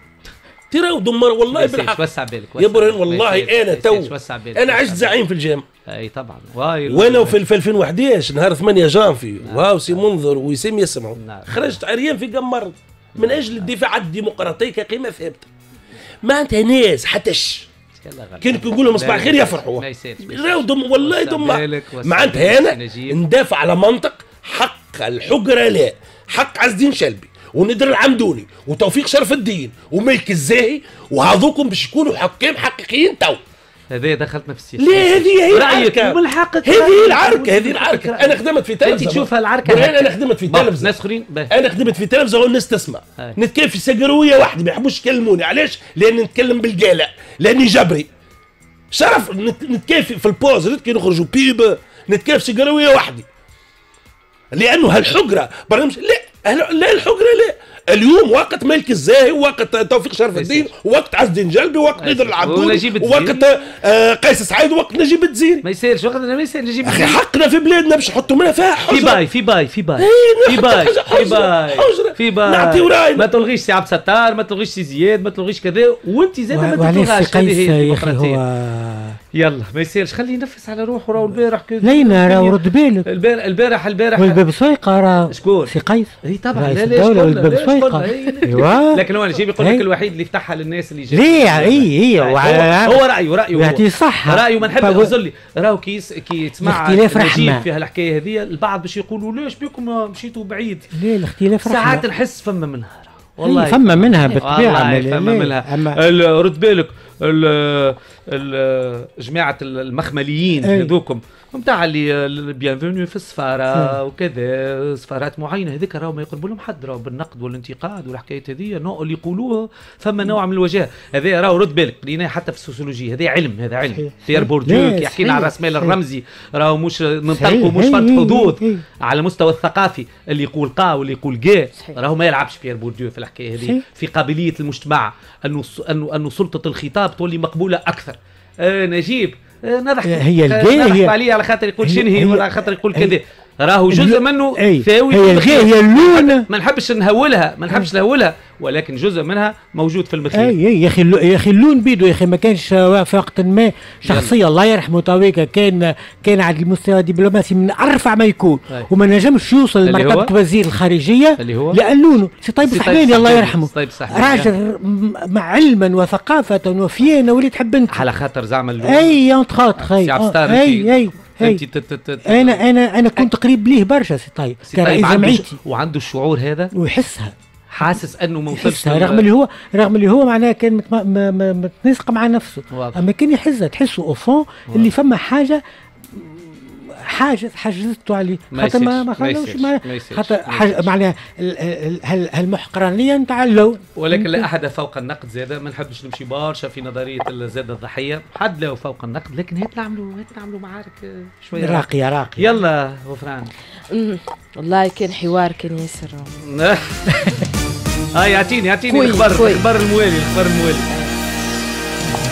ترى دمر والله بالحق. وسع بالك يا برهان. والله أنا تو أنا عشت. زعيم في الجامعة. أي طبعا. وأنا في في 2011 نهار 8 جانفي وهاو سي منظر وسيم يسمعوا نعم. خرجت عريان في قمر. من أجل الدفاع عن الديمقراطيه كقيمة ثابتة. معناتها ناس حتش. كان كي يقولوا مصباح خير يفرحوا. ما راهو دم والله دم بالك، أنا نجيب. ندافع على منطق حق الحجرة لا. حق عز الدين شلبي. وندر العمدوني وتوفيق شرف الدين. وملك الزاهي. وهذوكم باش يكونوا حكام حقيقيين تو. هذا دخلتنا في السياسة. ليه هذه هي العركة. من حقك هذه العركة هذه العركة. أنا خدمت في انت تلفزة. تشوفها العركه. أنا خدمت في تلفزة. ناس آخرين. أنا خدمت في تلفزة والناس تسمع. نتكلم في سجرويه واحدة ما يحبوش يكلموني. علاش؟ لأن نتكلم بالقالة لأني جبري. شرف نت- نتكلم في البوز كي نخرجوا بيب. نتكلم في سجرويه واحدة. لأنه هالحجره برنامج لا لا الحجره لا. اليوم وقت ملك الزاهي وقت توفيق شرف الدين وقت عز الدين جلبي وقت ونجيب التزيري. وقت قيس سعيد وقت نجيب التزيري ما يصيرش وقتنا ما يصير نجيب أخي حقنا في بلادنا باش نحطوا منها فيها في حجره باي في باي في باي. إيه، في باي في باي. في باي. نعطيو راينا. ما تلغيش سي عبد الستار ما تلغيش سي زياد ما تلغيش كذا. وانت زاد ما تلغاش في هذه هي الديمقراطية. هو يلا ما يصيرش. خليه ينفس على روحه راهو البارح لينا راه رد بالك. البارح البارح البارح والباب سويقه راه شكون؟ سي قيس إي طبعا. لا لا الدولة والباب إي، ايوا لكن هو نجيب يقول لك. الوحيد اللي فتحها للناس اللي جاي ليه إي إي هو, رايه رأيه هو. يعطي صح رأيه ما نحب لي. راهو كي كي تسمع الاختلاف نجيب رحمة. فيها الحكاية هذه البعض باش يقولوا ليش بكم مشيتوا بعيد؟ ليه الاختلاف رحمة. ساعات نحس فما منها. والله فما منها بالطبيعه ما- فما؟ منها. رد بالك. ال- ال- جماعة المخمليين. هذوكم نتاع اللي بيانفوني في السفارة وكذا سفارات معينة هذيك راهو ما يقربوا لهم حد راهو بالنقد والانتقاد والحكايه هذه نوع اللي يقولوه ثم نوع من الوجاه هذا راهو رد بالك قريناه حتى في السوسيولوجيا هذا علم هذا علم. بيير بورديو كي يحكينا على. راس مال. الرمزي راهو مش ننطلقوا. مش فرد هي. على المستوى الثقافي اللي يقول قا واللي يقول جا. راهو ما يلعبش بيير بورديو في الحكاية هذه. في قابلية المجتمع أنه أنه سلطة الخطاب تولي مقبولة أكثر. آه نجيب. آه نضحك. هي الجاي نضحك هي- عليه على خاطر يقول هي- شنهي هي- ولا على خاطر يقول كذا. راهو جزء منه أي. ثاوي هي الغاء هي اللون. ما نحبش نهولها ما نحبش نهولها ولكن جزء منها موجود في المثيل اي أي. يا أخي يا أخي اللون بيدو يا أخي ما كانش في وقت ما. شخصيه الله يرحمه تويكا كان كان على المستوى الدبلوماسي من أرفع ما يكون. أي. وما نجمش يوصل لمرتبه؟ وزير الخارجية اللي هو؟ لأن لونه. سي طيب طيب الصحباني الله يرحمه. طيب. راجل مع علما وثقافة وفيانة. ولي تحب انت على خاطر زعما اللون. أي خاطر الستار، أي أي. تت- أنا أنا أنا كنت قريب ليه برشا سي طيب سي طيب كرئيس جمعيتي وعنده الشعور هذا؟ ويحسها. حاسس إنه ما وصلش رغم اللي هو رغم اللي هو معناها كان متناسقه مع نفسه. واضح. أما كان يحسها تحسه اوفون اللي فما حاجة حاجة حجزته عليه ما خاطر ما يصيرش، ما خلوش يصيرش، ما خاطر. معناها ال- ال- هال- هالمحقرانيه نتاع اللون. ولكن لا أحد فوق النقد زاد ما نحبش نمشي برشا في نظرية زاد الضحية. حد له فوق النقد لكن هات نعملوا هات نعملوا معارك آه، شوية. راقية راقية. يلا غفران. والله كان حوار كان ياسر. هاي يعطيني يعطيني الاخبار. الاخبار الموالي الاخبار الموالي.